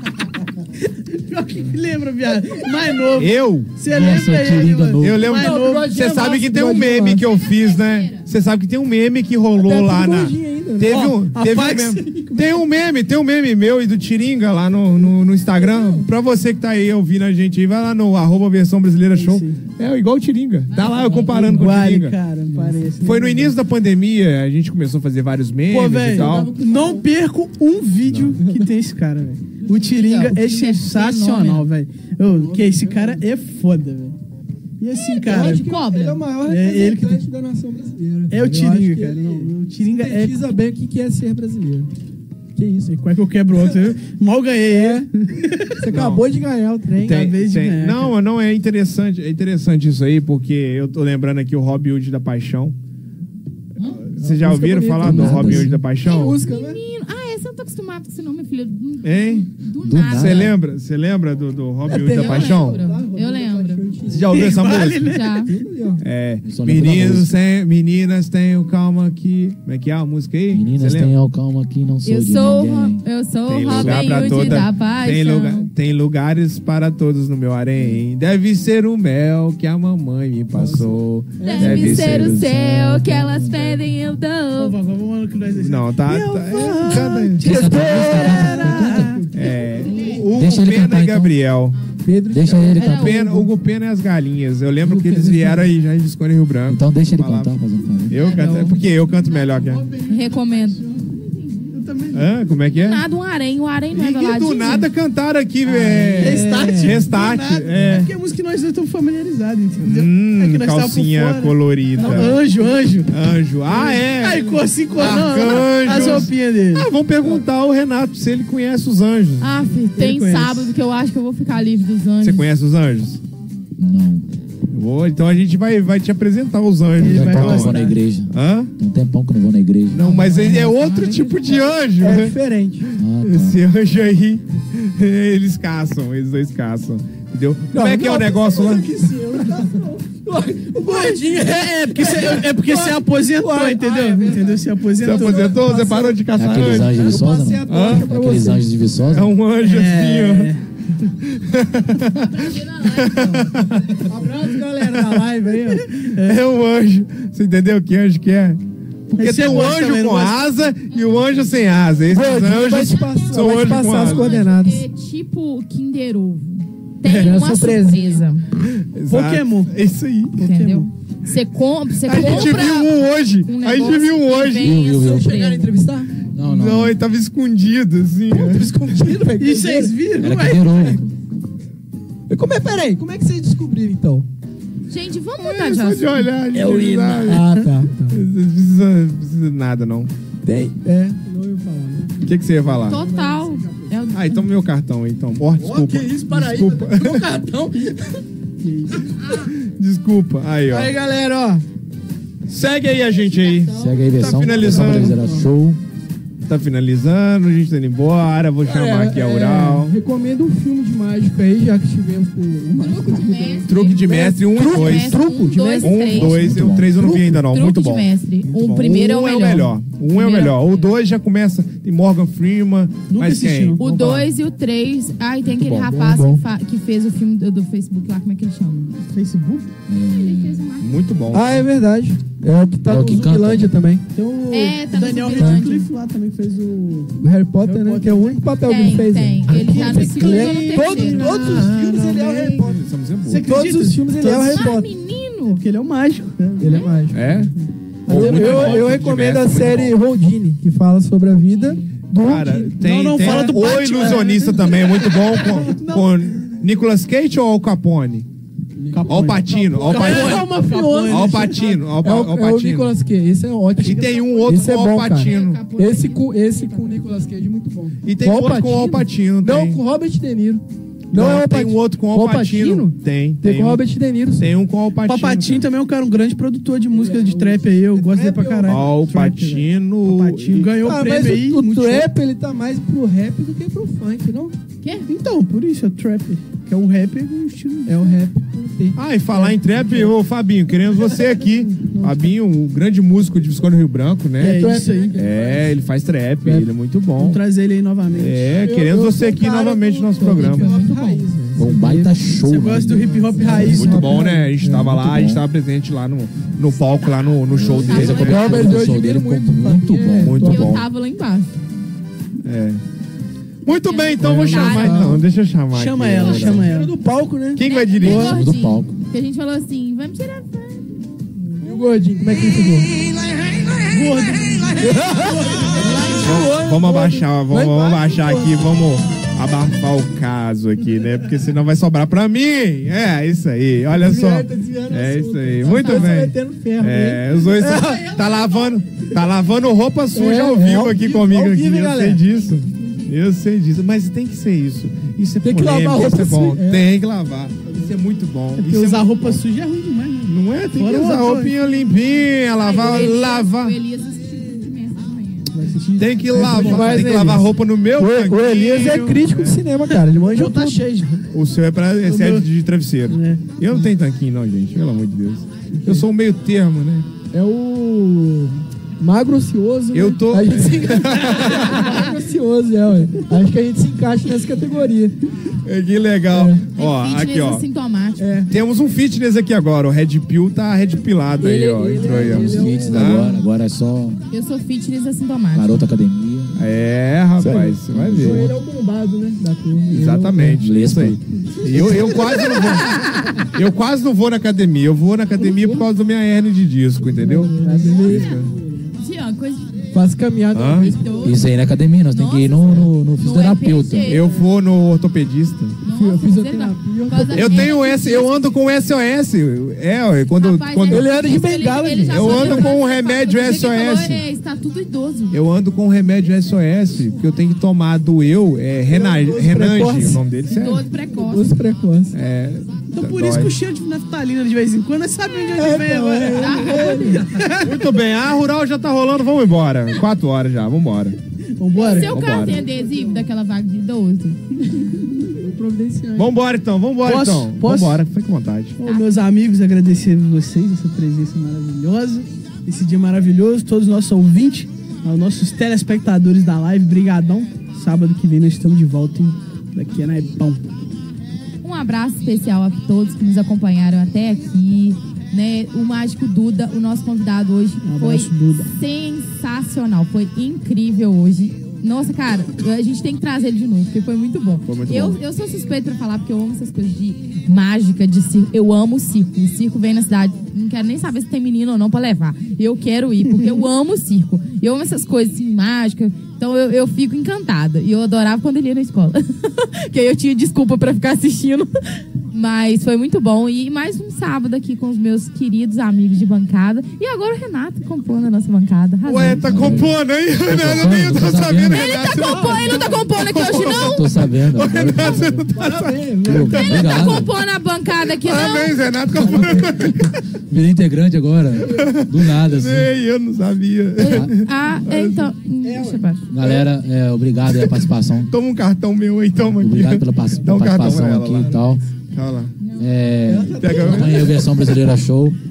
Pior que lembra, viado. Mais novo. Eu? Você lembra ele, mano? Eu lembro. Mais novo. Você Bigodinho sabe que massa, tem um bigodinho meme massa. que eu fiz, né? Você sabe que tem um meme que rolou lá na. Teve Ó, um. a Teve um Pax- meme. Tem um meme, tem um meme meu e do Tiringa lá no, no, no Instagram. Pra você que tá aí ouvindo a gente aí, vai lá no arroba versão brasileira show. É igual o Tiringa. Tá lá eu comparando com o Uai, Tiringa. cara, parece. Foi no início da pandemia, a gente começou a fazer vários Pô, memes e tal. velho, não perco um vídeo que tem esse cara, velho. O Tiringa é sensacional, velho. Ô, Que esse cara é foda, velho. E assim, cara. de cobra. Ele é o maior É, ele que- representante da nação brasileira. É o Eu Tiringa, acho que cara. ele Não, o Tiringa é- expertiza bem o que que é ser brasileiro. Que isso? Como é que eu quebro o outro? viu? Mal ganhei, é. Você acabou de ganhar o trem. Tem- Acabei de tem- ganhar, não, não é interessante, é interessante isso aí, porque eu tô lembrando aqui o Robin Hood da Paixão. Vocês já Música ouviram bonita, falar do nada, Robin Hood assim. da Paixão? Menino. Ah, essa eu não tô acostumada com esse nome, filho. Do, Hein? do, nada. Você lembra? Você lembra do, do Robin Hood da Ah, é. Eu Paixão? lembro. Eu lembro. Você já ouviu essa Vale, música? né? Já. É. só lembro da Meninos tem, meninas tenham calma aqui. Como é que é a música aí? Meninas, Você lembra? tenham calma aqui, não sou Eu de sou, o ninguém. Ro- eu sou o Tem lugar pra Robin Hood toda- da paixão. Tem, lugar- tem lugares para todos no meu harém. Deve ser o mel que a mamãe me passou. Deve, ser o céu que elas pedem, eu então. dou. Vamos, vamos, mano, que nós deixamos. Não, tá. tá- é, tá- É, o o Deixa ele Pena cantar, e então. Gabriel. Pedro Deixa ele O cantar. Pena, o Pena e as galinhas. Eu lembro que eles vieram aí já em Visconde Rio Branco. Então deixa ele Falava. cantar, né? fazendo favor. Eu canto, é porque eu canto melhor que ela. Recomendo. Hã? Como é que é? Nada um harém, o harém não é E baladinho. do nada cantaram aqui, velho. Ah, é. Restart. Restart. Do nada. É É. porque a música que nós não estamos familiarizados, entendeu? Hum, é que nós tava por calcinha fora. colorida. Não, anjo, anjo. Anjo. Ah, é. Aí, com cinco Arcanjos. anos, as roupinhas dele. Ah, vamos perguntar ao Renato se ele conhece os anjos. Ah, filho, tem conhece. sábado que eu acho que eu vou ficar livre dos Você anjos. conhece os anjos? Não. então a gente vai, vai te apresentar os anjos. Tem um então. tempão que eu não vou né? na igreja. Hã? Tem um tempão que eu não vou na igreja. Não, mas ele é outro tipo de anjo. É né? diferente. Esse anjo aí, eles caçam, eles dois caçam. Entendeu? Como é que é o negócio lá? O gordinho É, é porque você é porque você aposentou, entendeu? entendeu? Você aposentou. Você aposentou? Você parou de caçar É Aqueles anjo? anjos de Viçosa, passei a não? Hã? Aqueles anjos de Viçosa? É um anjo assim, ó. é Abraço, galera, na live aí, ó. É um anjo. Você entendeu que anjo que é? Porque Esse tem eu um gosto anjo também, não com gosto. asa e o anjo sem asa. Esses Gordinho vai anjos te passar- são vai te anjos com passar as asa. coordenadas. É tipo Kinder Ovo. Tem É, uma surpresa. surpresa. Exato. Pokémon. É isso aí. Entendeu? Você compra, você A gente compra. viu um hoje. um a gente negócio viu um que hoje. vem Viu, viu, viu. a surpresa. Chegaram a entrevistar? Não, Não, não. ele tava escondido, assim. né? Escondido, velho. E vocês viram, Era ué? Kinder Ovo. Como é, peraí, como é que vocês descobriram, então? Gente, vamos É mudar de só de assunto. olhar. É o hino. Ah, tá. tá. Não precisa, não precisa de nada, não. Tem. É, não ia falar, né? O que, que você ia falar? Total. É o Ah, então meu cartão, então. Ó, desculpa. que isso, Paraíba, Desculpa. meu cartão. desculpa. Aí, ó. Aí, galera, ó. Segue aí a gente aí. Segue aí, versão. Tá Era finalizando. show. Tá finalizando, a gente tá indo embora. Vou chamar É, aqui a é, Ural. recomendo um filme de mágica aí, já que tivemos por uma. Truco de mestre. Truque de mestre, um e Truque de dois. mestre, Truco de um, mestre, Um, três. dois, Muito e o bom. três eu não vi ainda não. Truque Muito de bom. mestre. Muito O bom. primeiro é o Um melhor. Um é o Primeiro melhor. O dois já começa. Tem Morgan Freeman. mas quem? O 2 e o 3. Ai, tem aquele bom, rapaz bom, bom. Que, fa- que fez o filme do, do Facebook lá, como é que ele chama? Facebook? Ele fez uma. Muito bom. Ah, é verdade. É o que tá É o no que canta. Zumbilândia também. Tem o É, tá no Daniel Zumbilândia. Radcliffe lá também que fez o... Harry Potter, né? Que é o único papel que Tem, ele fez. tem. né? Ele tá no segundo ou no Todos, terceiro. todos os filmes ele é o Harry Potter. Você Todos acredita? os filmes ele é o Harry Ah, Potter. menino! Porque ele é o mágico, né? Ele é mágico. É? Eu, muito eu- bom, eu muito recomendo a diverso, muito série Houdini, que fala sobre a vida do Cara, Houdini. tem, tem O Ilusionista também, é muito bom. Com, com Nicolas Cage ou Al Capone? Al Patino, Al Capone. Patino. É o mafioso. Al Patino, Al Pa- É o- Al É o Patino. Nicolas Cage, esse é ótimo. E tem um outro esse é com o bom, Al cara. Pacino. Esse com, esse com o Nicolas Cage, é muito bom. E tem outro com o Al Pacino, Não, tem. com o Robert De Niro. Não, Não, é o Al tem Pacino. um outro com o Al Pacino. Tem, Tem, tem com o um- Robert De Niro. Tem um com o Al Pacino. Papatinho também é um cara, um grande produtor de música de trap é aí. Eu gosto dele pra caralho. Al né? Patino. Patino um ganhou o Ah, prêmio mas aí. o, o muito trap, ele tá mais pro rap do que pro funk, não? Quê? Então, por isso, é o trap. Que é um rap é um estilo. É um rap com T. Ah, e falar em trap, ô Fabinho, queremos você aqui. Fabinho, um grande músico de Visconde Rio Branco, né? É isso aí. É, ele faz trap, ele é muito bom. Vamos trazer ele aí novamente. É, queremos você aqui novamente no nosso é programa. Um baita show. Você gosta do hip hop raiz? Muito bom, né? A gente tava lá, muito a gente bom. tava presente lá no, no palco, lá no, no show dele. Fez a cobertura do show dele, ficou muito É. é. bom. Muito Tá eu bom. tava lá embaixo. É. Muito bem, então vou chamar então. Deixa eu chamar. Chama aqui, ela, né? chama ela. do palco, né? Quem vai dirigir? Bem Vamos do gordinho. palco. Porque É, a gente falou assim, vamos tirar foto. E o gordinho, como é que ele ficou? Vamos, vamos abaixar, vamos, vamos abaixar aqui, vamos abafar o caso aqui, né? Porque senão vai sobrar pra mim. É, isso aí, olha só. Desviar, tá desviando o É assunto. isso aí, Tá muito se bem. metendo ferro, É, hein? um os dois tá lavando, tá lavando roupa suja É, ao é, vivo ao aqui vivo, comigo ao aqui, vivo, hein, eu sei galera? disso. Eu sei disso, mas tem que ser isso. Isso é Tem que lavar a polêmico, isso roupa é bom. suja. É. Tem que lavar. Isso é muito bom. Porque Isso é usar muito roupa suja é ruim demais, né? Não é? Tem que Fora usar o outro, roupinha limpinha, lavar, Aí o Elias- lavar. o Elias assistiu de mesmo também. Tem que Esse lavar, demais, tem que né, lavar Elias? roupa no meu O, o Elias é cantinho. crítico de cinema, cara. Ele manja Já tá tudo. cheio. já. O seu é pra é O sede meu- de travesseiro. É. Eu não tenho tanquinho, não, gente. Pelo amor de Deus. Eu sou um meio termo, né? É o. Magro ocioso. Eu né? tô- A gente se Magro ocioso, é, ué. Acho que a gente se encaixa nessa categoria. É, Que legal. Ó, É Fitness aqui, assim. ó. assintomático. Temos um fitness aqui agora. O Red Pill tá Red Pilado aí, ó. Entrou é aí, ó. um Os Ah. hits agora, agora é só Eu sou fitness assintomático. Garota Academia. É, rapaz, você vai ver. Ele é o bombado, né? Da turma. Ele é o- Exatamente. Isso aí. Eu, eu quase não vou. Eu quase não vou na academia. Eu vou na academia por causa da minha hernia de disco, entendeu? Tiago, coisa Faz caminhada. Hã? Isso aí na academia, nós temos que ir no, no, no fisioterapeuta. RPG. Eu vou no ortopedista. Eu fiz a Eu tenho S, eu ando com SOS. É, ó, quando, Rapaz, quando Ele era de Ele- bengala, ele já gente. Eu só ando deu com um braço pra remédio fazer. Ele falou, SOS. É, estatuto idoso. Eu ando com um remédio SOS, que eu tenho que tomar do eu, é Renan, Renange, o nome dele, sério. Idoso precoce. Os precoces. É, Então por isso que o cheiro de naftalina de vez em quando, nós sabemos de onde é vem agora. tá?" Muito bem, a Rural já tá rolando, vamos embora. Quatro horas já, vamos embora. Vambora. Seu carro Vambora. tem adesivo daquela vaga de idoso? Providenciante. Vamos embora então, vamos embora Posso? então. Vamos Posso? embora, fica com vontade. Ô, meus amigos, agradecer a vocês essa presença maravilhosa, esse dia maravilhoso, todos os nossos ouvintes, aos nossos telespectadores da live, brigadão. Sábado que vem nós estamos de volta, hein? Daqui é na Epão. Um abraço especial a todos que nos acompanharam até aqui. Né? O Mágico Duda, o nosso convidado hoje, foi abraço, Duda. sensacional. Foi incrível hoje. Nossa, cara, a gente tem que trazer ele de novo, porque foi muito bom. Foi muito eu, bom. eu sou suspeito pra falar, porque eu amo essas coisas de mágica, de circo. Eu amo o circo. O circo vem na cidade. Não quero nem saber se tem menino ou não pra levar. Eu quero ir, porque eu amo o circo. Eu amo essas coisas assim, mágica. Então eu, eu fico encantada. E eu adorava quando ele ia na escola. que aí eu tinha desculpa pra ficar assistindo. Mas foi muito bom. E mais um sábado aqui com os meus queridos amigos de bancada. E agora o Renato compondo a nossa bancada. Arrasou. Ué, tá compondo aí, Renato? Nem eu tô Tá sabendo, sabendo? Ele tá compondo, ele não tá compondo aqui hoje, não? Tô sabendo. agora eu tô Tá sabendo. Ele não tá Obrigado. compondo a bancada aqui, não? Parabéns, Renato tá compondo. Virei integrante agora. Do nada, assim. Ei, eu não sabia. Ah, é, então. hum, Deixa eu baixar. Galera, é, obrigado aí a participação. Toma um cartão meu aí, toma aqui. Obrigado pela pas- Dá um cartão participação pra ela aqui tá? lá. né? e tal. Fala. É, Pega- amanhã a versão brasileira show.